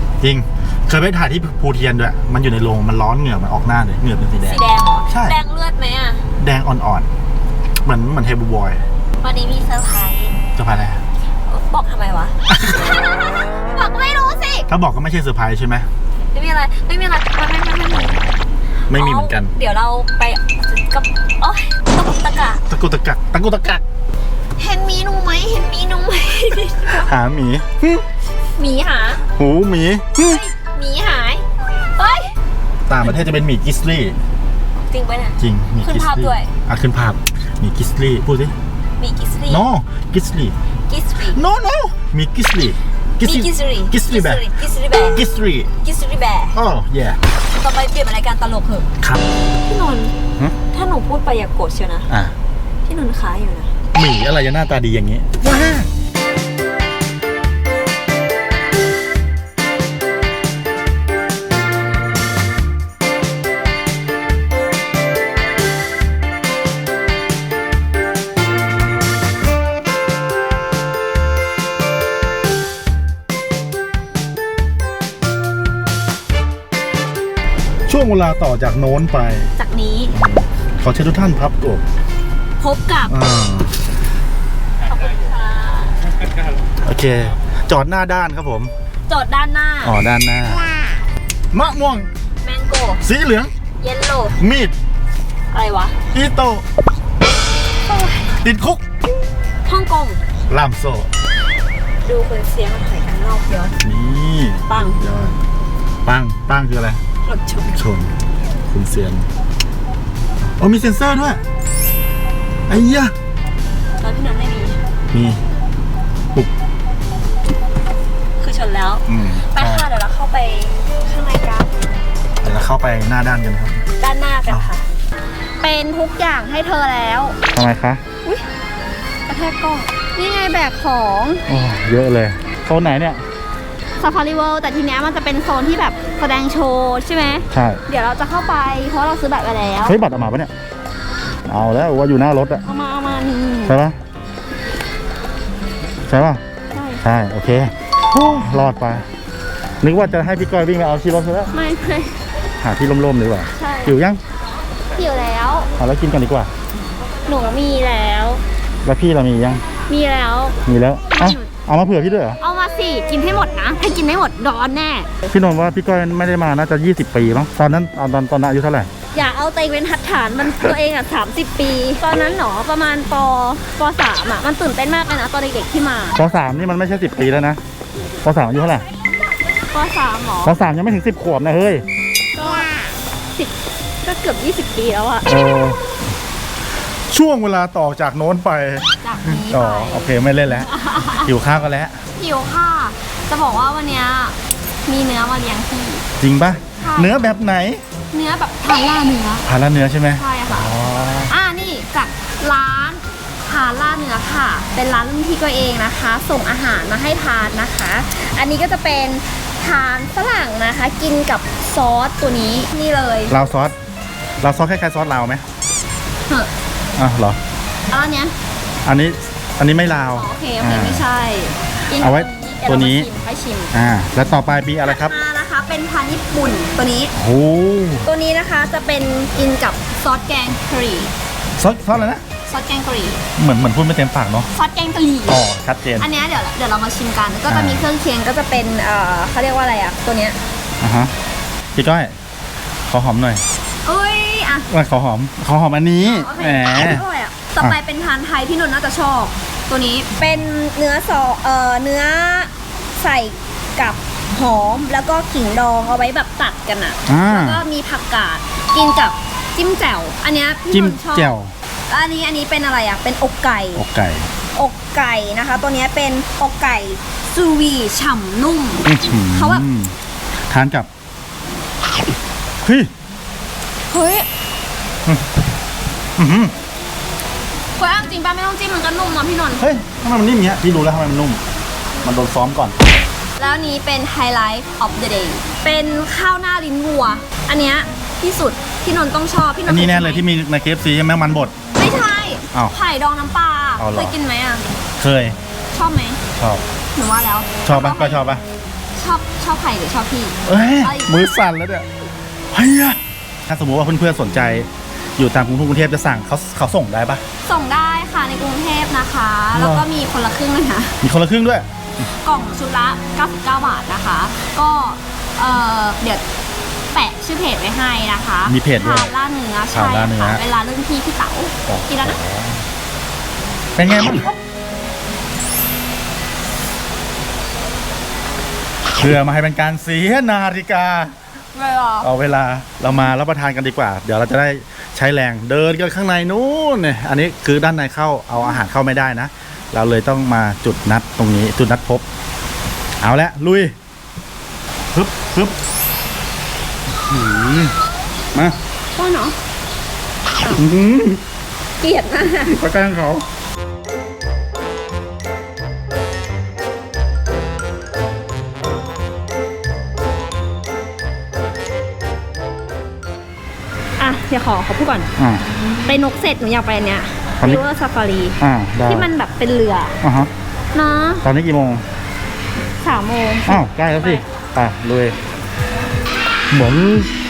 จริง เคยไปถ่ายที่ภูเทียนด้วย มันอยู่ในโรงมันร้อนเหงื่อมันออกหน้าเลยเหงื่อเป็นสีแดง สีแดงเหรอใช่ แดงเลือดไหมอะ แดงอ่อนๆ เหมือนเหมือนเฮบูบอยวันนี้มีเซอร์ไพรส์จะพาอะไรบอกทำไมวะ บอกไม่รู้สิ ถ้าบอกก็ไม่ใช่เซอร์ไพรส์ใช่ไหมไม่มีอะไรไม่มีอะไรไม่ไม่ไม่ไม่มีไม่มีเหมือนกัน เดี๋ยวเราไปกับโอ๊ยตะกุกตะกะตะกุตะกักตะกุตะกักเห็นมีหนูไหมเห็นมีหนูไหมหาหมี หมีหาหูหมีหมีหายเฮ้ยต่างประเทศจะเป็นหมีกิสลี่จริงปะเนี่ย จริงหมีขึ้นกิสภาพลี่ด้วย อะขึ้นภาพหมีกิสลี่พูดสิมีกิสลี่ no กิสลี่ กิสลี่ no no มีกิสลี่มีกิสลี่กิสลี่แบร์กิสลี่แบร์กิสลี่กิสลี่แบร์อ๋อ yeah ต่อไปเปลี่ยนเป็นรายการตลกเหอะครับ พี่นนท์หึ ถ้าหนูพูดไปอย่าโกรธเชียวนะ อะพี่นนท์ค้ายอยู่นะ หมีอะไรจะหน้าตาดีอย่างนี้ว้า วงเวลาต่อจากโน้นไป จากนี้ขอเชิญทุกท่านพับกบพบกับอ่าขอบคุณค่ะโอเค จอดหน้าด้านครับผม โจทย์ด้านหน้าอ๋อ ด้านหน้า มะม่วง แมงโก้สีเหลือง เยลโล่มีด อะไรวะอีโต ติดคุก ฮ่องกงล่ามโซ่ ดูคนเสียงมันถ่ายกันรอบเดียวนี่ ปังยอดปังปังคืออะไร รถชนชนคุณเสียงโอ้มีเซ็นเซอร์ด้วยไอ้ยะตอนพี่นนท์ไม่มีนี่ปุ๊บคือชนแล้วอืมไปค่ะเดี๋ยวเราเข้าไปข้างในกันเดี๋ยวเราเข้าไปหน้าด้านกันครับ ด้านหน้ากันค่ะ เป็นทุกอย่างให้เธอแล้วทำไมคะกระแทกกล้องนี่ไงแบกของโอ้เยอะเลยโซนไหนเนี่ย ซาฟารีเวิลด์แต่ทีเนี้ยมันจะเป็นโซนที่แบบแสดงโชว์ใช่ไหม ใช่เดี๋ยวเราจะเข้าไปเพราะเราซื้อบัตรไปแล้ว เฮ้ยบัตรออกมาปะเนี่ย เอาแล้วว่าอยู่หน้ารถอะเอามาเอามานี่ใช่ปะใช่ปะใช่ใช่โอเคโอ้รอดไป นึกว่าจะให้พี่ก้อยวิ่งไปเอาที่รถซะแล้วไม่ไม่หาที่ร่มๆดีกว่าใช่อยู่ยังหิวแล้ว เอาแล้วกินกันดีกว่า หนูมีแล้ว แล้วพี่เรามียัง มีแล้วมีแล้วเอา เอามาเผื่อพี่ด้วยเหรอ เอามาสิกินให้หมดนะ ถ้ากินไม่หมดร้อนแน่ พี่นนท์ว่าพี่ก้อยไม่ได้มาน่าจะ 20 ปีมั้งตอนนั้นตอนตอนตอนนั้นอายุเท่าไหร่ อย่าเอาตัวเองเป็นหัดฐานมันตัวเองอะสามสิบปี ตอนนั้นหนอประมาณปปสามอะ มันตื่นเต้นมากเลยนะตอนเด็กๆที่มาปสามนี่มันไม่ใช่ 10 ปีแล้วนะปสามอายุเท่าไหร่ปสามหรอปสามยังไม่ถึง 10 ขวบนะเฮ้ย ก็สิบก็เกือบยี่สิบปีแล้วอะ เออ ช่วงเวลาต่อจากโน้นไปจากนี้อ๋อไป โอเคไม่เล่นแล้ว หิวข้าวกันแล้ว หิวค่ะ จะบอกว่าวันเนี้ยมีเนื้อมาเลี้ยงพี่ จริงปะค่ะ เนื้อแบบไหนเนื้อแบบทาร่าเนื้อพาราเนื้อใช่ไหมใช่ค่ะ อ๋ออ่านี่จากร้านทานล่าเนื้อค่ะ เป็นร้านรุ่นพี่ก็เองนะคะ ส่งอาหารมาให้ทานนะคะ อันนี้ก็จะเป็นทานฝรั่งนะคะ กินกับซอสตัวนี้นี่เลยลาวซอสลาวซอสคล้ายๆซอสลาวไหมเฮ้ออะเหรอ แล้วอันเนี้ยอันนี้ อันนี้ไม่ลาวอ๋อโอเคโอเคไม่ใช่กินเอาไว้กับตัวนี้ เดี๋ยวเรามาชิมค่อยชิมอ่า แล้วต่อไปปีอะไรครับมานะคะเป็นพันธุ์ญี่ปุ่นตัวนี้ โอ้ตัวนี้นะคะจะเป็นกินกับซอสแกงกะหรี่ซอสซอสอะไรนะ ซอสแกงกะหรี่เหมือนเหมือนพูดไม่เต็มปากเนาะ ซอสแกงกะหรี่ อ๋อ ชัดเจน อันเนี้ยเดี๋ยวเดี๋ยวเรามาชิมกัน ก็จะอ่ามี มีเครื่องเคียงก็จะเป็นเอ่อเขาเรียกว่าอะไรอะตัวเนี้ยอะฮะ พี่ก้อย ขอหอมหน่อยเอ้ยอะว่าขอหอม ขอหอมอันนี้ โอเคแหม อร่อยอะ ต่อไปเป็นทานไทยพี่นนท์น่าจะชอบ ตัวนี้เป็นเนื้อซอเอ่อเนื้อใส่กับหอมแล้วก็ขิงดองเอาไว้แบบตัดกันอะอ่า แล้วก็มีผักกาดกินกับจิ้มแจ่วอันเนี้ยพี่จิ้มนนท์ชอบแจ่วแล้วอันนี้อันนี้เป็นอะไรอะเป็นอกไก่ อกไก่ อกไก่นะคะ ตัวเนี้ยเป็นอกไก่ซูวีฉ่ำนุ่ม อื้อหือเขาแบบ ทานกับเฮ้ยเฮ้ยอื้อหือ เฮ้ยเอาจริงป่ะไม่ต้องจิ้มมันก็นุ่มนะพี่นนท์เฮ้ยทำไมมันนิ่มอย่างเงี้ยพี่รู้แล้วทำไมมันนุ่ม มันโดนซ้อมก่อน แล้วนี้เป็นไฮไลท์ of the day เป็นข้าวหน้าลิ้นวัว อันเนี้ยที่สุดพี่นนท์ต้องชอบพี่นนท์อันนี้แน่คเลยกิที่ไหมมีในเคฟซีใช่ไหมมันบด ไม่ใช่อ้าวไข่ดองน้ำปลาเอาเหรอ เคยกินไหมอะเคย ชอบไหมชอบ หนูว่าแล้วชอบปะก็ชอบปะชอบชอบไข่หรือชอบพี่ เอ้ยไอ้มือสั่นแล้วเนี่ยเฮียถ้าสมมติว่าเพื่อนๆสนใจ อยู่ตามกรุงเทพจะสั่งเขาเขาส่งได้ปะส่งได้ค่ะในกรุงเทพนะคะหรอแล้วก็มีคนละครึ่งเลยนะมีคนละครึ่งด้วย กล่องชุดละ 99 บาทนะคะ ก็เออเดี๋ยวแปะชื่อเพจไว้ให้นะคะมีเพจด้วยทานล่าเนื้อทาใช่นล่าเนื้อค่ะเวลารุ่นพี่พี่เต๋ากินแล้วนะเป็นไงบ้างเพื่อไมาให้เป็นการเสียนาฬิกา ไม่หรอเอาเวลาเรามารับประทานกันดีกว่า เดี๋ยวเราจะได้ใช้แรงเดินกันข้างในนู้นเนี่ยอันนี้คือด้านในเข้าเอาอาหารเข้าไม่ได้นะ เราเลยต้องมาจุดนัดตรงนี้จุดนัดพบ เอาละลุยฮึบฮึบหืมมาก็เนาะอื้อหือเกลียดมากไปแกล้งเขา ดี๋ยวขอขอพูดก่อน อ่า ไปนกเสร็จหนูอยากไปอันเนี้ยอันนี้ ริเวอร์ซาฟารีอ่าได้ที่มันแบบเป็นเรืออ่าฮะเนาะตอนนี้กี่โมง สามโมง อ้าวใกล้แล้วสิไปลุยเหมือน